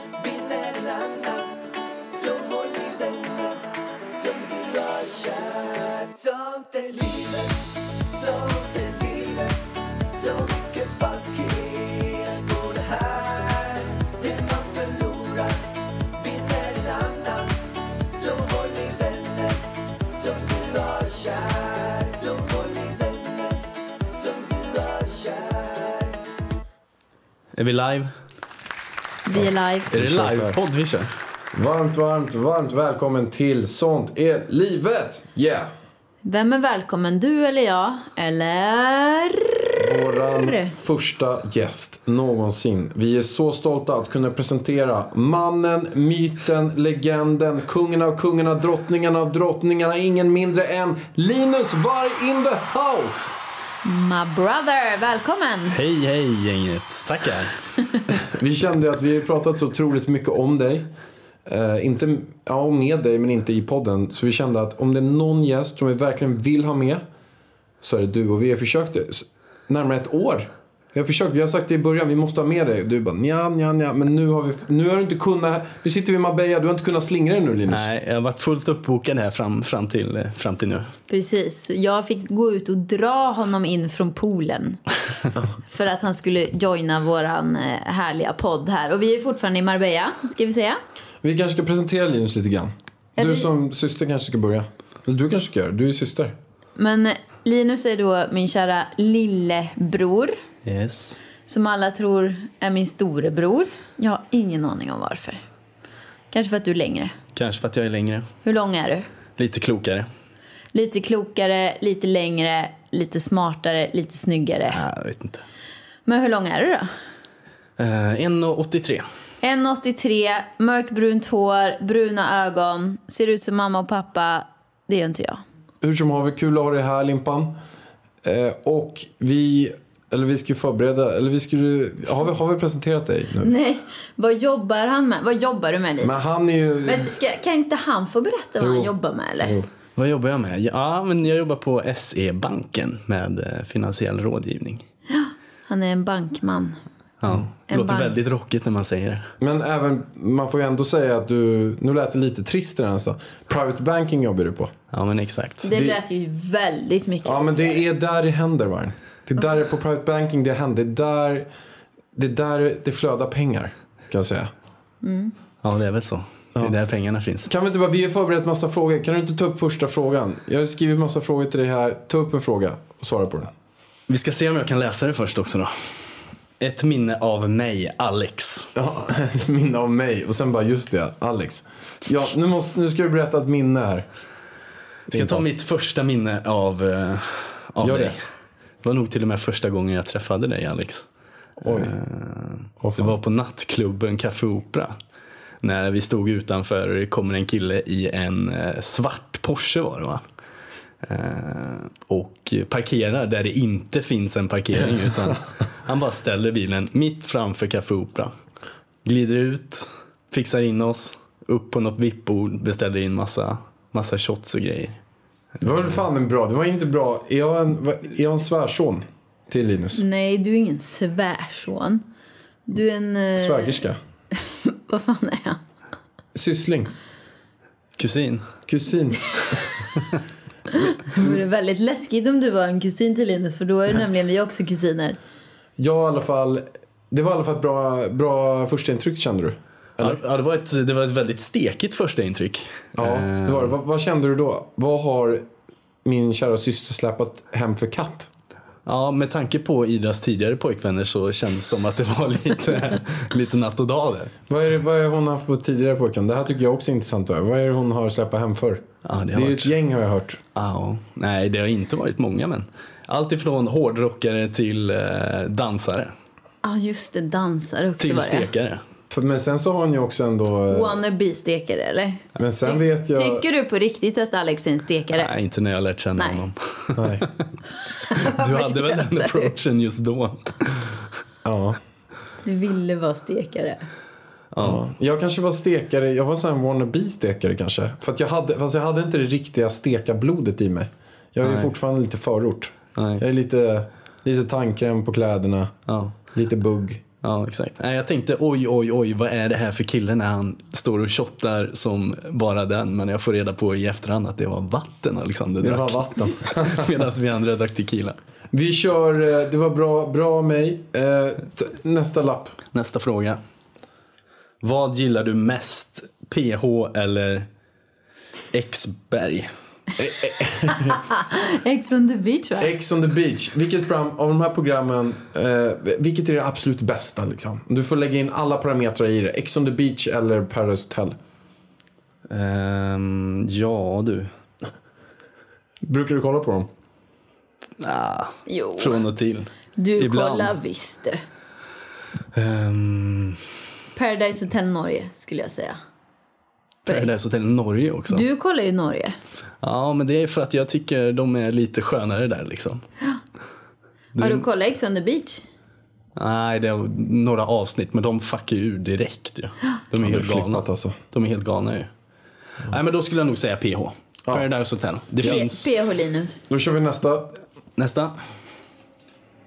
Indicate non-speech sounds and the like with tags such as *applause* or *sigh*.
vinner en annan Så håll i vänner som du har kär Sånt är livet, sånt är livet Så mycket falskhet på det här Det man förlorar vinner en annan Så håll i vänner som du har kär Så håll i vänner som du har kär Är vi live? Vi är live. Är det Vi kör så här. livepodd vi kör? Varmt, varmt, varmt välkommen till Sånt är livet! Yeah! Vem är välkommen? Du eller jag? Eller? Våran första gäst någonsin. Vi är så stolta att kunna presentera mannen, myten, legenden, kungen av kungarna, drottningen av drottningarna, ingen mindre än Linus Varg in the house! My brother, välkommen! Hej hej gänget, tackar. Vi kände att vi har ju pratat så otroligt mycket om dig. Eh, inte ja, med dig, men inte i podden. Så vi kände att om det är någon gäst som vi verkligen vill ha med så är det du. Och vi har försökt det s- närmare ett år. Vi har försökt, vi har sagt det i början, vi måste ha med dig. Och du bara nja, nja, nja. Men nu har, vi, nu har du inte kunnat, nu sitter vi i Marbella, du har inte kunnat slingra dig nu Linus. Nej, jag har varit fullt uppbokad här fram, fram, till, eh, fram till nu. Precis. Jag fick gå ut och dra honom in från poolen. för att han skulle joina våran eh, härliga podd här. Och vi är fortfarande i Marbella, ska vi säga. Vi kanske ska presentera Linus lite grann. Är Du det- som syster kanske ska börja. Eller du kanske ska göra det, du är syster. Men Linus är då min kära lillebror. Yes. Som alla tror är min storebror. Jag har ingen aning om varför. Kanske för att du är längre. Kanske för att jag är längre. Hur lång är du? Lite klokare. Lite klokare, lite längre, lite smartare, lite snyggare. Nej, jag vet inte. Men hur lång är du då? Eh, 1,83. 1,83, mörkbrunt hår, bruna ögon, ser ut som mamma och pappa. Det gör inte jag. Hur som har vi kul att ha dig här Limpan. Eh, och vi, eller vi ska ju förbereda, eller vi skulle, har vi, har vi presenterat dig nu? Nej, vad jobbar han med? Vad jobbar du med Liv? Men han är ju, Men ska, kan inte han få berätta vad Jo. han jobbar med eller? Jo. Vad jobbar jag med? Ja, men jag jobbar på SE-banken med eh, finansiell rådgivning. Han är en bankman. Ja, det En låter bank. väldigt rockigt när man säger det. men även, man får ju ändå säga att du, nu lät det lite trist det här nästan. Private banking jobbar du på. Ja, men exakt. Det Det- lät ju väldigt mycket. Ja men det är där det händer Varn. Det är där det är på private banking det händer. Det är där det, är där det flödar pengar. Kan jag säga. Ja, det är väl så. Det är där pengarna finns. Kan vi inte bara, vi har förberett massa frågor. Kan du inte ta upp första frågan? Jag har skrivit massa frågor till dig här. Ta upp en fråga och svara på den. Vi ska se om jag kan läsa det först också då. Ett minne av mig, Alex. Ja, *laughs* ett minne av mig. Och sen bara, just det, Alex. Ja, nu, måste, nu ska du berätta ett minne här. Ska jag ta mitt första minne av, eh, av Gör dig? det. Det var nog till och med första gången jag träffade dig Alex. Oj. Åh, Det fan. var på nattklubben Café Opera. När vi stod utanför och det kommer en kille i en eh, svart Porsche var det va? Eh, Och parkerar där det inte finns en *laughs* parkering utan han bara ställer bilen mitt framför Café Opera. Glider ut, fixar in oss, upp på något vippbord, beställer in massa, massa shots och grejer. Det var väl fan en bra. Det var inte bra. Är jag en, va- är jag en svärson till Linus? Nej, du är ingen svärson. Du är en... eh, Svägerska? *laughs* Vad fan är han? Syssling? Kusin. Kusin? Det vore väldigt läskigt om du var en kusin till Linus för då *laughs* är nämligen vi också kusiner. Jag i alla fall. Det var i alla fall ett bra, bra första intryck kände du? Ja, ja, det, var ett, det var ett väldigt stekigt första intryck. Eh, Ja, det var det. Vad, vad kände du då? Vad har min kära syster släpat hem för katt? Ja, med tanke på Idas tidigare pojkvänner så kändes det som att det var *laughs* lite, lite natt och dag där. Vad är det vad är det hon har haft på tidigare pojken? Det här tycker jag också är intressant. att höra. Vad är det hon har släpat hem för? Ja, det har det är ju varit- ett gäng har jag hört. Ja, nej, det har inte varit många men. Allt ifrån hårdrockare till eh, dansare. Ja, just det. Dansar också Till var det. stekare. För- Men sen så har hon ju också ändå... eh, Wannabe-stekare, eller? Men sen Ty- vet jag... Tycker du på riktigt att Alex är en stekare? Nej, inte när jag lärt känna Nej. honom. Nej. Du hade väl den approachen just då? Ja. Du ville vara stekare. Ja. Jag kanske var stekare, jag var en wannabe-stekare kanske. För att jag hade, fast jag hade inte det riktiga stekarblodet i mig. Jag är ju Nej. fortfarande lite förort. Nej. Jag är lite, lite tandkräm på kläderna, Ja. lite bugg. Ja, exakt. Nej, jag tänkte oj, oj, oj, vad är det här för kille när han står och shottar som bara den. Men jag får reda på i efterhand att det var vatten Alexander Det drack. var vatten. *laughs* Medan vi andra drack tequila. Vi kör, eh, det var bra, bra av mig. Eh, t- Nästa lapp. Nästa fråga. Vad gillar du mest? PH eller Xberg? Ex on the beach va? Ex on the beach. Vilket program, av de här programmen, eh, vilket är det absolut bästa liksom? Du får lägga in alla parametrar i det. Ex on the beach eller Paris Hotel. Ehm, ja du. Brukar du kolla på dem? Ah, Jo, från och till. du ibland. kollar visst du. Ehm, Paradise Hotel Norge skulle jag säga. För dig. Paradise Hotel Norge också. Du kollar ju Norge. Ja, men det är för att jag tycker de är lite skönare där liksom. Har du kollat Ex on the beach? Nej, det är några avsnitt, men de fuckar ju ur direkt ju. De är Det är helt galna. flippat alltså. De är helt galna ju. Nej, men då skulle jag nog säga PH. Paradise Hotel. Det P- finns... PH Linus. Då kör vi nästa. Nästa.